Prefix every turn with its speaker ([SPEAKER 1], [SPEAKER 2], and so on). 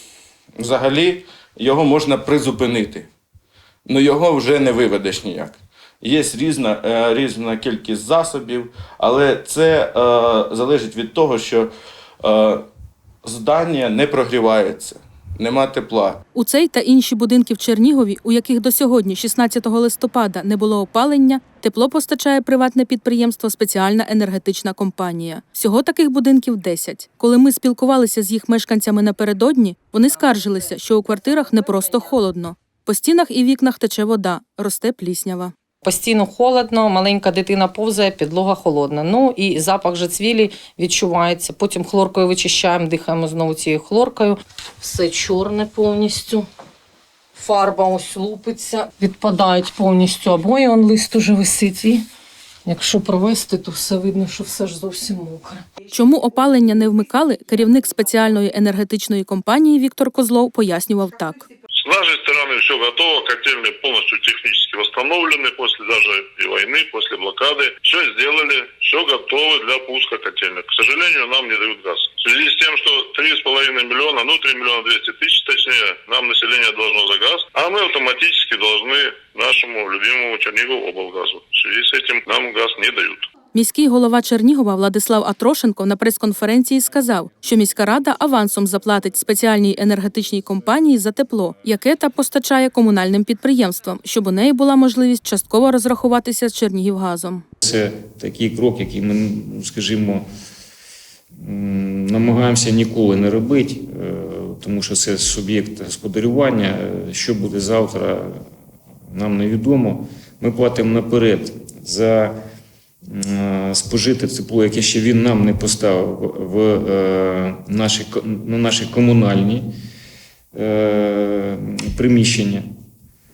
[SPEAKER 1] взагалі його можна призупинити. Ну його вже не виведеш ніяк. Є різна, е, різна кількість засобів, але це е, залежить від того, що здання не прогрівається, нема тепла.
[SPEAKER 2] У цей та інші будинки в Чернігові, у яких до сьогодні, 16 листопада, не було опалення, тепло постачає приватне підприємство Спеціальна енергетична компанія. Всього таких будинків 10. Коли ми спілкувалися з їх мешканцями напередодні, вони скаржилися, що у квартирах не просто холодно. По стінах і вікнах тече вода, росте пліснява.
[SPEAKER 3] Постійно холодно, маленька дитина повзає, підлога холодна. Ну і запах же цвілі відчувається. Потім хлоркою вичищаємо, дихаємо знову цією хлоркою. Все чорне повністю. Фарба ось лупиться, відпадають повністю обої, он лист уже висить. І якщо провести, то все видно, що все ж зовсім мокре.
[SPEAKER 2] Чому опалення не вмикали, керівник спеціальної енергетичної компанії Віктор Козлов пояснював так.
[SPEAKER 4] С нашей стороны все готово, котельные полностью технически восстановлены после даже и войны, после блокады. Все сделали, все готово для пуска котельных. К сожалению, нам не дают газ. В связи с тем, что 3,5 миллиона, ну 3 миллиона 200 тысяч, точнее, нам население должно за газ, а мы автоматически должны нашему любимому Чернигову облгазу. В связи с этим нам газ не дают.
[SPEAKER 2] Міський голова Чернігова Владислав Атрошенко на прес-конференції сказав, що міська рада авансом заплатить спеціальній енергетичній компанії за тепло, яке та постачає комунальним підприємствам, щоб у неї була можливість частково розрахуватися з Чернігівгазом.
[SPEAKER 5] Це такий крок, який ми, ну, скажімо, намагаємося ніколи не робити, е, тому що це суб'єкт господарювання. Що буде завтра, нам невідомо. Ми платимо наперед за м, спожите тепло, яке ще він нам не поставив в е, наші, на наші комунальні е, приміщення.